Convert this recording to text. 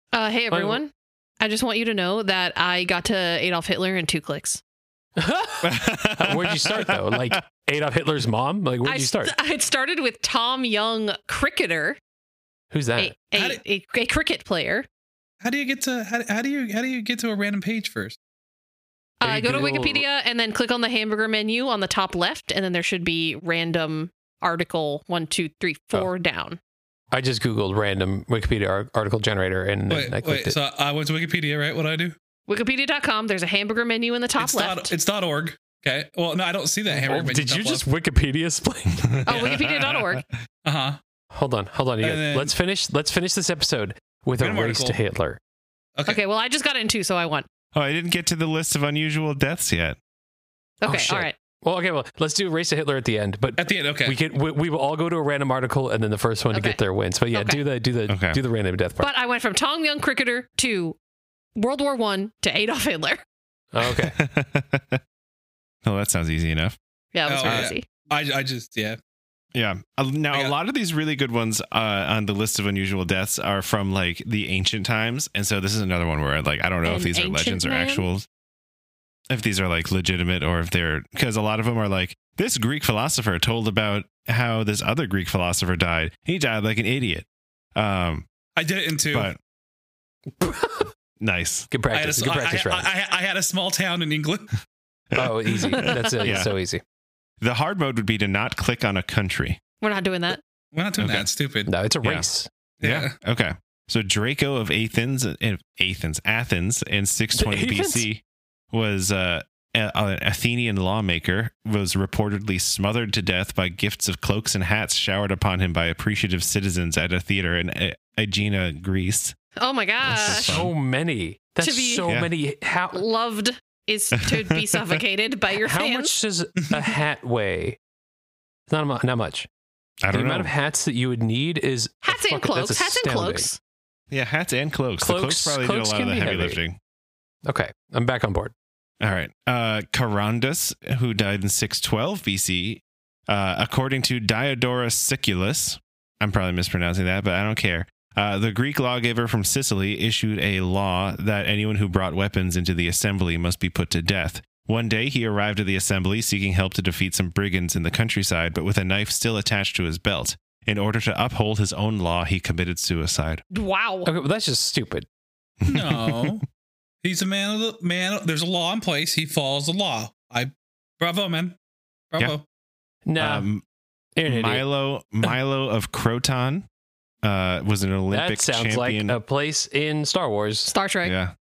Uh, hey Wait, wh- everyone. I just want you to know that I got to Adolf Hitler in two clicks. where'd you start though? Like Adolf Hitler's mom? Like where'd I you start? st- I started with Tom Young, cricketer, Who's that? a, How a, did- a, a cricket player. how do you get to how, how do you how do you get to a random page first? There Uh, you go to go. Wikipedia and then click on the hamburger menu on the top left, and then there should be random article one, two, three, Oh. four down. I just googled random Wikipedia ar- article generator and then I wait, clicked wait. it. So I went to Wikipedia, right? What do I do? Wikipedia.com. There's a hamburger menu in the top it's left. Dot, it's dot org. Okay. Well, no, I don't see that hammer. Oh, did you just Wikipedia explain? oh, Wikipedia.org. Uh huh. hold on, hold on. You And guys. then- let's finish. Let's finish this episode with a Random race to article. Hitler. Okay. Okay, well, I just got in two, so I won. Oh, I didn't get to the list of unusual deaths yet. Oh, Okay, shit. all right. Well, okay, well, let's do race to Hitler at the end, but At the end. Okay. we could we, we will all go to a random article and then the first one to Okay. get there wins. But yeah, Okay. do the do the Okay. do the random death part. But I went from Tom Young, cricketer to World War One to Adolf Hitler. okay. oh, that sounds easy enough. Yeah, it was Oh, very yeah. easy. I, I just yeah. Yeah. Uh, Now, I a got- lot of these really good ones uh, on the list of unusual deaths are from like the ancient times, and so this is another one where like I don't know if An these are ancient legends man? or actuals, if these are like legitimate or if they're because a lot of them are like this Greek philosopher told about how this other Greek philosopher died. He died like an idiot. Um, I did it in two. but nice. Good I had, a practice. s- Good I- practice, I- Ryan. I- I- I had a small town in England. oh, easy. That's it. Yeah. So easy. The hard mode would be to not click on a country. We're not doing that. We're not doing Okay. that. It's Stupid. No, it's a Yeah. race. Yeah. Okay. So Draco of Athens, in Athens, Athens, in 620 Athens? BC, was uh, a- an Athenian lawmaker. Was reportedly smothered to death by gifts of cloaks and hats showered upon him by appreciative citizens at a theater in uh, Aegina, Greece. Oh my This gosh. is fun. So many. That's To be- so Yeah. many. How Loved is to be suffocated by your how fans. much does a hat weigh? It's Not mu- not much. I The don't amount know. of hats that you would need is Hats and fucking- that's cloaks. Hats and astounding. cloaks. yeah, hats and cloaks. the Cloaks- cloaks probably cloaks did a lot can of the be heavy, heavy. lifting. Okay, I'm back on board. All right. Uh, Carandus, who died in 612 BC, uh, according to Diodorus Siculus, I'm probably mispronouncing that, but I don't care. Uh, the Greek lawgiver from Sicily issued a law that anyone who brought weapons into the assembly must be put to death. One day he arrived at the assembly seeking help to defeat some brigands in the countryside, but with a knife still attached to his belt. In order to uphold his own law, he committed suicide. Wow. Okay, well that's just stupid. No, he's a man of the man. of- There's a law in place. He follows the law. I, bravo, man, bravo. No, Um, you're an idiot. Milo Milo of Croton uh, was an Olympic that sounds champion. like a place in Star Wars. Star Trek. Yeah.